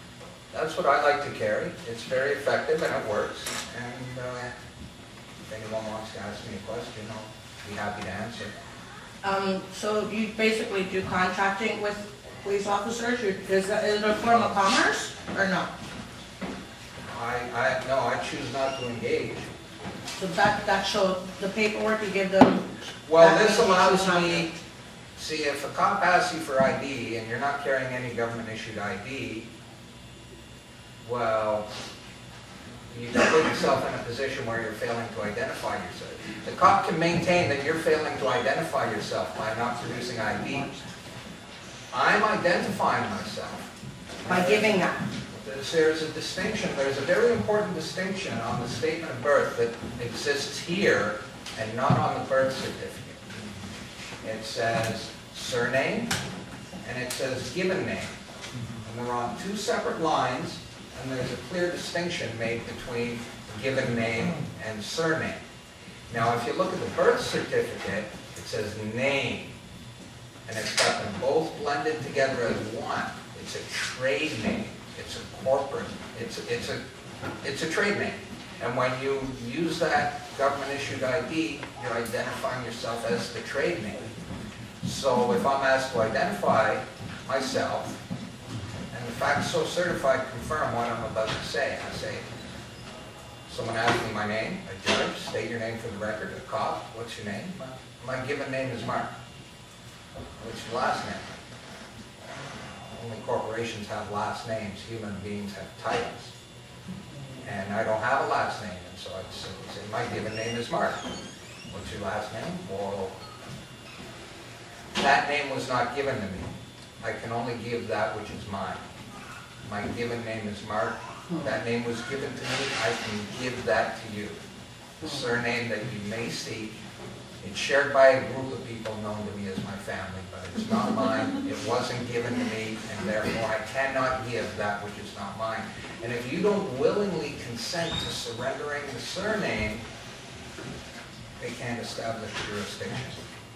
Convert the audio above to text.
that's what I like to carry. It's very effective and it works. And uh, if anyone wants to ask me a question, I'll be happy to answer. Um, so you basically do contracting with police officers, You- is that, is it a form of commerce, or no? I, I, no, I choose not to engage. So that, that shows, the paperwork you give them, Well, this allows me, see, if a cop asks you for ID and you're not carrying any government-issued ID, well, you put yourself in a position where you're failing to identify yourself. The cop can maintain that you're failing to identify yourself by not producing ID. I'm identifying myself. by giving that. There's, there's a distinction, there's a very important distinction on the statement of birth that exists here and not on the birth certificate. It says surname and it says given name. And they're on two separate lines and there's a clear distinction made between given name and surname. Now, if you look at the birth certificate, it says name. And it's got them both blended together as one. It's a trade name. It's a corporate, it's, it's a, it's a trade name. And when you use that government-issued ID, you're identifying yourself as the trade name. So if I'm asked to identify myself, facts so certified confirm what I'm about to say, I say, someone asks me my name, a judge, state your name for the record, a cop, what's your name? My given name is Mark. What's your last name? Only corporations have last names, human beings have titles. And I don't have a last name, and so I'd say, say, my given name is Mark. What's your last name? Well, that name was not given to me. I can only give that which is mine. My given name is Mark. That name was given to me, I can give that to you. The surname that you may see, it's shared by a group of people known to me as my family, but it's not mine. It wasn't given to me, and therefore I cannot give that which is not mine. And if you don't willingly consent to surrendering the surname, they can't establish jurisdiction,